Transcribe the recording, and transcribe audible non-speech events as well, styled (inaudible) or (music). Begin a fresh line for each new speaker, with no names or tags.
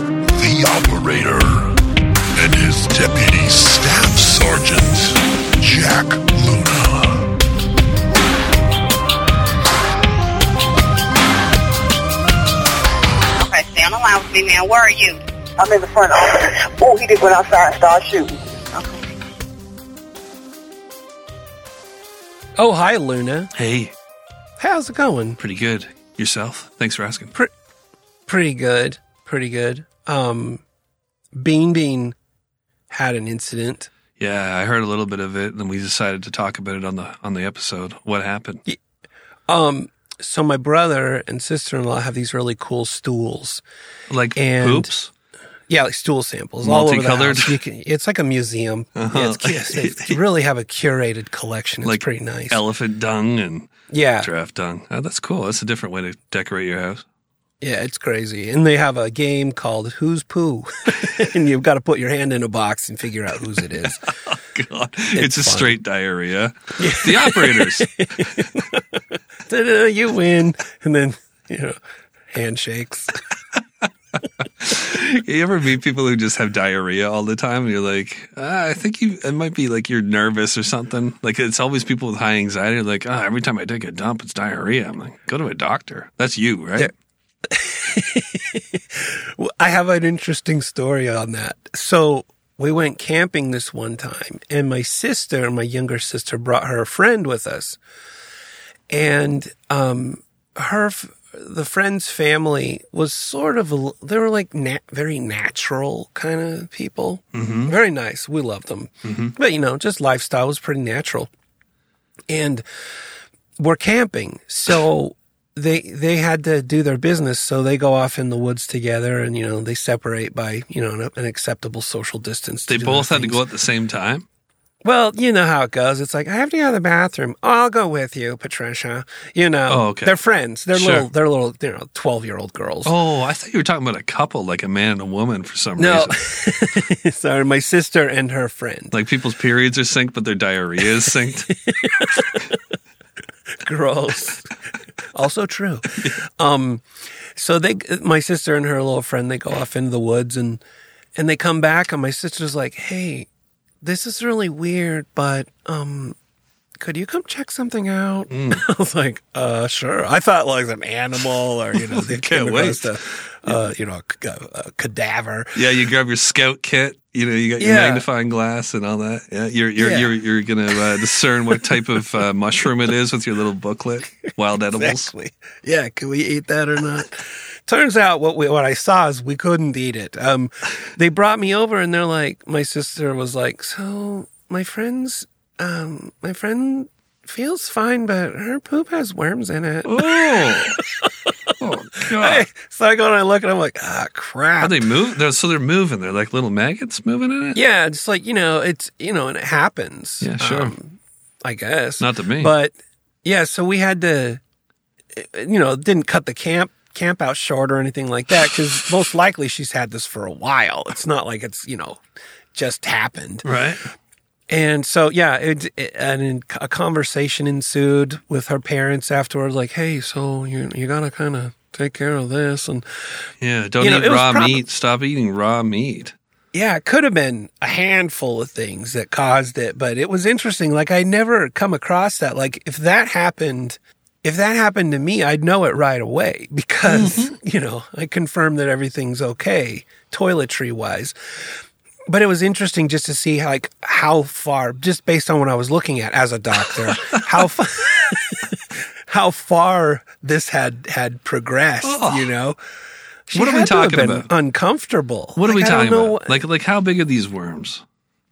the operator and his deputy staff sergeant, Jack Luna.
Okay, stay on the line with me, man. Where are you?
I'm in the front office. Oh, he just went outside and started shooting.
Okay.
Oh, hi, Luna.
Hey,
How's it going?
pretty good. Yourself? Thanks for asking.
Pre- pretty good. Pretty good. Um, Bean Bean had an incident.
Yeah, I heard a little bit of it, and we decided to talk about it on the on the episode. What happened?
Um, so my brother and sister-in-law have these really cool stools.
Like
And-
poops?
Yeah, like stool samples. all over the
Multicolored?
Can, it's like a museum.
Uh-huh.
Yeah, it's, it's- (laughs) they really have a curated collection. It's
Like
pretty nice.
Elephant dung and
yeah,
giraffe dung. Oh, that's cool. That's a different way to decorate your house.
yeah, it's crazy. And they have a game called Who's Poo, (laughs) and you've got to put your hand in a box and figure out whose it is. (laughs)
God, it's, a
fun.
straight diarrhea. The operators.
You win, and then you know, handshakes. (laughs)
you ever meet people who just have diarrhea all the time, and you're like, ah, I think you. It might be like you're nervous or something. Like it's always people with high anxiety. They're like, ah, every time I take a dump, it's diarrhea. I'm like, go to a doctor. That's you, right? (laughs)
Well, I have an interesting story on that. So we went camping this one time, and my sister, my younger sister, brought her friend with us, and um, her the friend's family was sort of they were like nat- very natural kind of people, mm-hmm. very nice. We loved them, but you know, just lifestyle was pretty natural, and we're camping, so (laughs) they they had to do their business, so they go off in the woods together, and you know they separate by you know an, an acceptable social distance.
They both had to go at the same time.
Well, you know how it goes. It's like I have to go to the bathroom. Oh, I'll go with you, Patricia. You know,
Oh, okay.
they're friends. They're
Sure.
little. They're little. You know, twelve year old girls.
Oh, I thought you were talking about a couple, like a man and a woman, for some
no,
reason. (laughs)
sorry, my sister and her friend.
Like people's periods are synced, but their diarrhea is synced. (laughs)
Gross. also true. Um, so they, my sister and her little friend, they go off into the woods and and they come back, and my sister's like, "Hey, this is really weird, but um." Could you come check something out? (laughs) I was like, uh, sure. I thought like an animal or, you know, (laughs) they
Can't wait.
a, uh, you know, a, a cadaver.
yeah, you grab your scout kit. You know, you got your
Yeah.
magnifying glass and all that. Yeah, you're you're
Yeah.
you're you're gonna uh, discern what type of uh, (laughs) mushroom it is with your little booklet. Wild edibles.
Exactly. Yeah, can we eat that or not? Turns out what we what I saw is we couldn't eat it. Um, they brought me over and they're like, my sister was like, so my friend's, um, my friend feels fine, but her poop has worms in it. (laughs)
Oh, god!
Hey, so I go and I look and I'm like, ah, crap.
How they move? They're, so they're moving. They're like little maggots moving in it.
yeah, it's like you know, it's you know, and it happens.
Yeah, sure.
Um, I guess
Not to me.
But yeah, so we had to, you know, didn't cut the camp camp out short or anything like that because most likely she's had this for a while. It's not like it's you know just happened.
right.
And so yeah, it, it and a conversation ensued with her parents afterwards. Like, hey, so you you gotta kind of take care of this and
Yeah. Don't
You know,
eat raw
prob-
meat. Stop eating raw meat.
Yeah, it could have been a handful of things that caused it, but it was interesting. Like I never come across that. Like if that happened, if that happened to me, I'd know it right away (laughs) because, you know, I confirmed that everything's okay toiletry wise. But it was interesting just to see like how far, just based on what I was looking at as a doctor, (laughs) how far, (laughs) how far this had had progressed. You know, She
What are we
had to have
talking about?
Uncomfortable.
What are we
Like,
talking about? Like like how big are these worms?